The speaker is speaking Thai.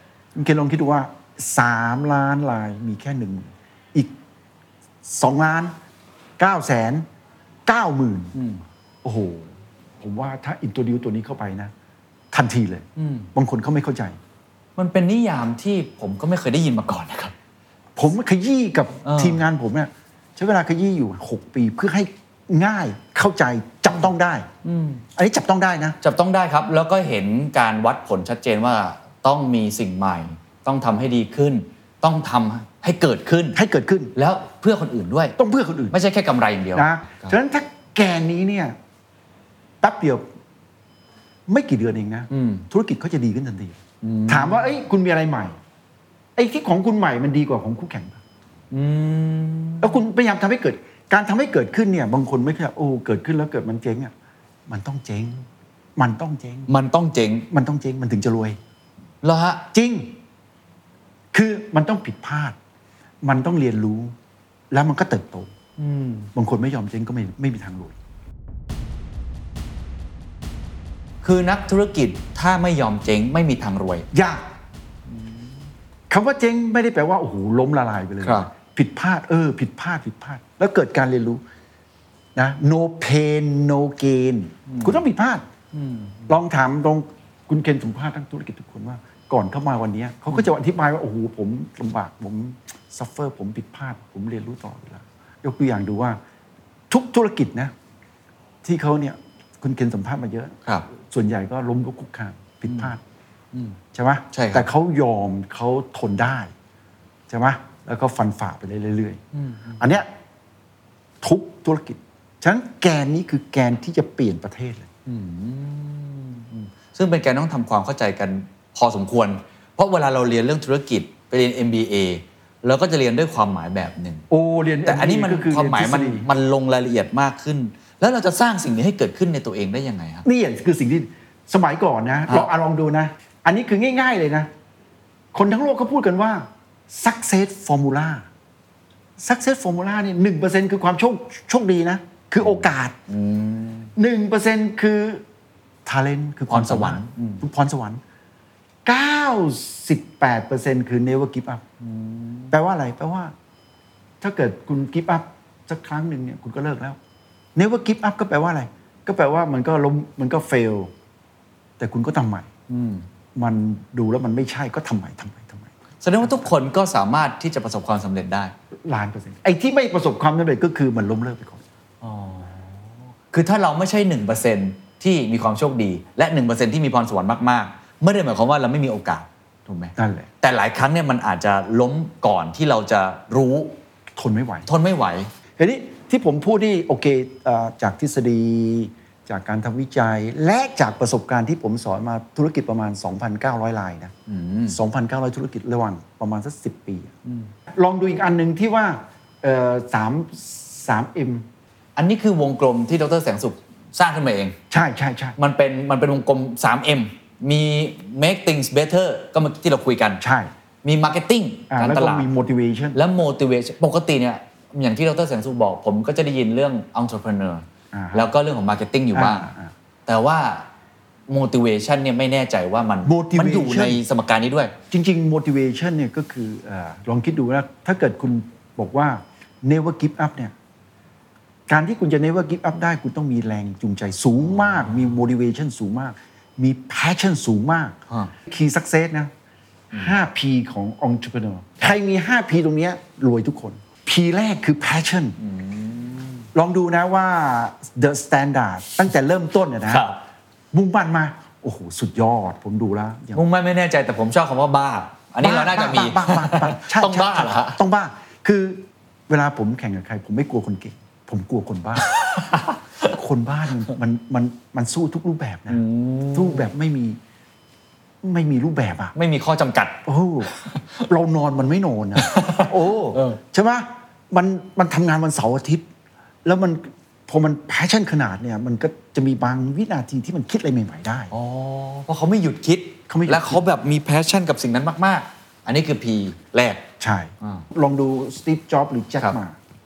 คุณเคนลองคิดดูว่าสามล้านรายมีแค่หนึ่งหมื่นอีกสองล้านเก้าแสนเก้าหมื่นโอ้โห ผมว่าถ้าอินตัวดิวตัวนี้เข้าไปนะ ทันทีเลย บางคนเขาไม่เข้าใจ มันเป็นนิยามที่ผมก็ไม่เคยได้ยินมาก่อนนะครับ ผมขยี้กับ เออ ทีมงานผมเนี่ยใช้เวลาขยี้อยู่ 6 ปีเพื่อให้ง่ายเข้าใจจับต้องได้อันนี้จับต้องได้นะ จับต้องได้ครับ แล้วก็เห็นการวัดผลชัดเจนว่าต้องมีสิ่งใหม่ ต้องทำให้ดีขึ้น ต้องทำให้เกิดขึ้น ให้เกิดขึ้น แล้วเพื่อคนอื่นด้วย ต้องเพื่อคนอื่น ไม่ใช่แค่กำไรอย่างเดียว นะครับ ฉะนั้นถ้าแกนนี้เนี่ยแป๊บเดียว ไม่กี่เดือนเองนะ อืม ธุรกิจเขาจะดีขึ้นทันที ถามว่าเอ้ยคุณมีอะไรใหม่ไอ้ที่ของคุณใหม่มันดีกว่าของคู่แข่งปะ อืม แล้วคุณพยายามทำให้เกิด การทำให้เกิดขึ้นเนี่ย บางคนไม่ใช่โอ้เกิดขึ้นแล้วเกิดมันเจ๊งอ่ะมันต้องเจ๊ง มันต้องเจ๊ง มันต้องเจ๋ง มันต้องเจ๊งมันถึงจะรวย แล้วฮะ จริง คือมันต้องผิดพลาด มันต้องเรียนรู้ แล้วมันก็เติบโต อืม บางคนไม่ยอมเจ๊งก็ไม่ไม่มีทางรวย คือนักธุรกิจถ้าไม่ยอมเจ๊งไม่มีทางรวย ยากคำว่าเจ๊งไม่ได้แปลว่าโอ้โหล้มละลายไปเลย ครับ ผิดพลาด เออ ผิดพลาดผิดพลาด แล้วเกิดการเรียนรู้นะ no pain no gain คุณต้องผิดพลาดลองถามตรงคุณเคนสัมภาษณ์ทั้งธุรกิจทุกคนว่า ก่อนเข้ามาวันเนี้ยเขาก็จะอธิบายว่าโอ้โหผมลำบากผมซัฟเฟอร์ผมผิดพลาด ผมเรียนรู้ตลอดเวลายกตัวอย่างดูว่า ทุกธุรกิจนะ ที่เขาเนี่ย คุณเคนสัมภาษณ์มาเยอะ ครับ ส่วนใหญ่ก็ล้มลุกคลุกคลานผิดพลาดใช่ไหม ใช่ครับ แต่เขายอมเขาทนได้ใช่ไหมแล้วก็ฟันฝ่าไปเรื่อยๆอันเนี้ยทุกธุรกิจ ฉะนั้นแกนนี้คือแกนที่จะเปลี่ยนประเทศเลย ซึ่งเป็นการต้องทำความเข้าใจกันพอสมควร เพราะเวลาเราเรียนเรื่องธุรกิจไปเรียน MBA เราก็จะเรียนด้วยความหมายแบบหนึ่ง โอ้เรียน แต่อันนี้มัน ก็คือ ความหมายมัน เรีทฤษฎี มันลงรายละเอียดมากขึ้น แล้วเราจะสร้างสิ่งนี้ให้เกิดขึ้นในตัวเองได้ยังไงครับ นี่คือสิ่งที่สมัยก่อนนะ ฮะ ลองอ่ะลองดูนะ อันนี้คือง่าย ๆเลยนะ คนทั้งโลกก็พูดกันว่า success formula success formula เนี่ยหนึ่งเปอร์เซ็นคือความโชคโชคดีนะ คือโอกาสหนึ่งเปอร์เซ็นคือ talent คือพรสวรรค์คือพรสวรรค์เก้าสิบแปดเปอร์เซ็นคือ never give up แปลว่าอะไร แปลว่า ถ้าเกิดคุณ give up สักครั้งหนึ่งเนี่ยคุณก็เลิกแล้ว never give up ก็แปลว่าอะไร ก็แปลว่ามันก็ล้มมันก็ fail แต่คุณก็ทำใหม่ มันดูแล้วมันไม่ใช่ก็ทำใหม่ทำใหม่ทำใหม่ แสดงว่าทุกคนก็สามารถที่จะประสบความสำเร็จได้ ล้านเปอร์เซ็นต์ไอ้ที่ไม่ประสบความสำเร็จก็คือมันล้มเลิกไปก่อน คือถ้าเราไม่ใช่ 1%ที่มีความโชคดี และ 1%ที่มีพรสวรรค์มากๆ ไม่ได้หมายความว่าเราไม่มีโอกาส ถูกไหม นั่นแหละ แต่หลายครั้งเนี่ยมันอาจจะล้มก่อนที่เราจะรู้ ทนไม่ไหว ทนไม่ไหว ทีนี้ที่ผมพูดนี่โอเคเอ่อจากทฤษฎี จากการทำวิจัย และจากประสบการณ์ที่ผมสอนมาธุรกิจประมาณ 2,900 ลายนะ 2,900 ธุรกิจระหว่างประมาณสักสิปี ลองดูอีกอันหนึ่งที่ว่าเอ่อสามสามเอ็ม อันนี้คือวงกลมที่ดรแสงสุขสร้างขึ้นมาเอง ใช่ใช่ใช่ มันเป็นมันเป็นวงกลม 3M มี make things better ก็เมื่อกี้ที่เราคุยกัน ใช่ มี marketing อ่า การ แล้ว ต ก็ ลาด มี motivation และ motivation ปกติเนี่ยอย่างที่ดรแสงสุขบอก ผมก็จะได้ยินเรื่อง entrepreneur อ่าฮะ แล้วก็เรื่องของ marketing อยู่บ้าง อ่าอ่า แต่ว่า motivation เนี่ยไม่แน่ใจว่ามัน motivation มัอยู่ในสมการนี้ด้วย จริง ๆ motivation เนี่ยก็คือเออลองคิดดูนะถ้าเกิดคุณบอกว่า never give up เนี่ย การที่คุณจะ never give up ได้คุณต้องมีแรงจูงใจสูงมาก มี motivation สูงมาก มี passion สูงมาก ฮะ key success นะ 5 P ของ entrepreneur ใครมี 5 P ตรงเนี้ยรวยทุกคน P แรกคือ passion ลองดูนะว่า The Standard ตั้งแต่เริ่มต้นเนยนะครับ มุ่งมั่นมา โอ้โห สุดยอด ผมดูแล้วอย่าง มุ่งมั่นไม่แน่ใจแต่ผมชอบคำว่าบ้า อันนี้เราน่าจะมี บ้าบ้าบ้าบ้าใช่ ต้องบ้า ใช่ เหรอฮะ ต้องบ้า คือเวลาผมแข่งกับใคร ผมไม่กลัวคนเก่ง ผมกลัวคน บ้า คนบ้ามันมันมันมันสู้ทุกรูปแบบนะทุกรูปแบบไม่มีไม่มีรูปแบบอ่ะ ไม่มีข้อจำกัด โอ้เรานอนมันไม่นอนนะ โอ้ เออ ใช่ไหมมันมันทำงานวันเสาร์อาทิตย์ แล้วมันพอมันแพชชั่นขนาดเนี่ย มันก็จะมีบางวินาทีที่มันคิดอะไรใหม่ๆได้ อ๋อเพราะเขาไม่หยุดคิด เขาไม่หยุดคิด และเขาแบบมี passion กับสิ่งนั้นมาก ๆ อันนี้คือ P แรก ใช่ อ่า ลองดูสตีฟจ็อบหรือแจ็ค ครับ มา